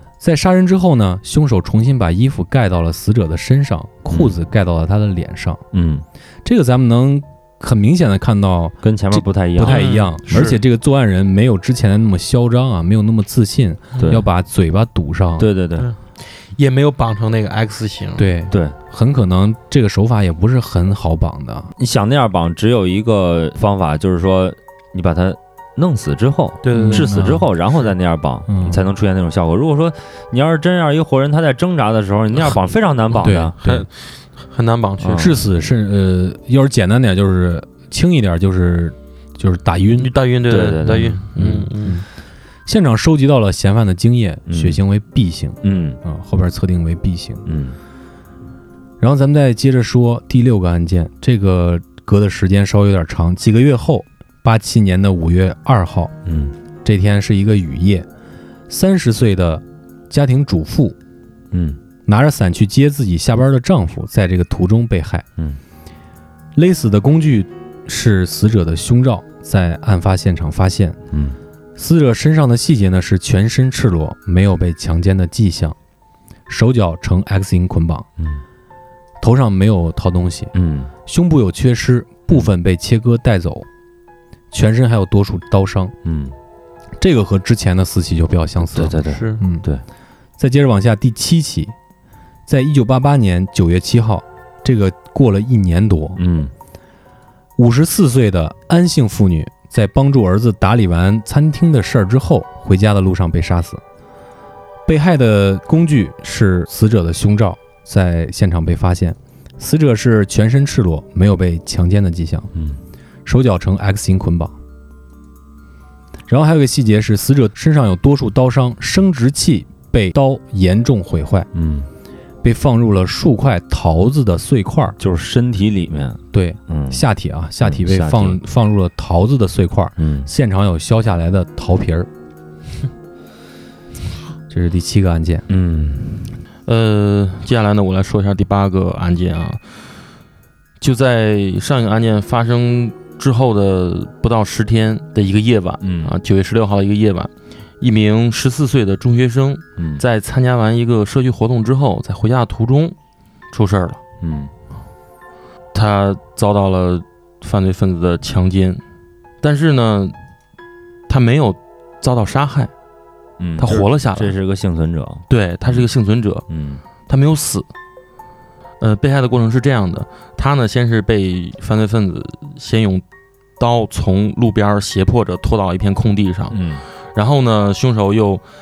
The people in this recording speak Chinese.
在杀人之后呢，凶手重新把衣服盖到了死者的身上，裤子盖到了他的脸上。嗯，这个咱们能很明显的看到跟前面不太一不样，太一样，嗯而且这个作案人没有之前的那么嚣张啊，没有那么自信，对要把嘴巴堵上。对对对也没有绑成那个 X 型，，对，对，很可能这个手法也不是很好绑的。你想那样绑，只有一个方法，就是说你把它弄死之后，对对对嗯致死之后，然后再那样绑，嗯你才能出现那种效果。如果说你要是真要一个活人，他在挣扎的时候，你那样 绑非常难绑对的。对很，很难绑去嗯，致死是呃，要是简单点就是轻一点就是就是打你晕。大晕对对对对大晕，嗯嗯嗯，现场收集到了嫌犯的精液，嗯血型为 B 型嗯啊、后边测定为 B 型。嗯然后咱们再接着说第六个案件，这个隔的时间稍微有点长，几个月后，八七年的五月二号，嗯这天是一个雨夜，三十岁的家庭主妇嗯拿着伞去接自己下班的丈夫，在这个途中被害。嗯，勒死的工具是死者的胸罩，在案发现场发现。嗯死者身上的细节呢是全身赤裸，没有被强奸的迹象，手脚呈 X 型捆绑，嗯头上没有掏东西，嗯胸部有缺失，部分被切割带走，全身还有多处刀伤。嗯，这个和之前的四起就比较相似对了。对对，是，嗯，对。再接着往下，第七起，在一九八八年九月七号，这个过了一年多，嗯五十四岁的安姓妇女在帮助儿子打理完餐厅的事儿之后，回家的路上被杀死。被害的工具是死者的胸罩，在现场被发现。死者是全身赤裸，没有被强奸的迹象，嗯手脚呈 X 型捆绑。然后还有一个细节是，死者身上有多处刀伤，生殖器被刀严重毁坏，嗯，被放入了数块桃子的碎块儿。就是身体里面，对，嗯下体啊，下体被下体放放入了桃子的碎块儿，嗯现场有削下来的桃皮儿。这是第七个案件，嗯呃，接下来呢，我来说一下第八个案件啊，就在上一个案件发生之后的不到十天的一个夜晚嗯啊，九月十六号的一个夜晚，一名十四岁的中学生嗯在参加完一个社区活动之后，在回家的途中出事儿了，嗯他遭到了犯罪分子的强奸，但是呢，他没有遭到杀害，嗯，他活了下这来。是个幸存者，对他是一个幸存者，嗯他没有死。呃，被害的过程是这样的，他呢先是被犯罪分子先用刀从路边儿胁迫着拖到一片空地上，嗯然后呢，凶手又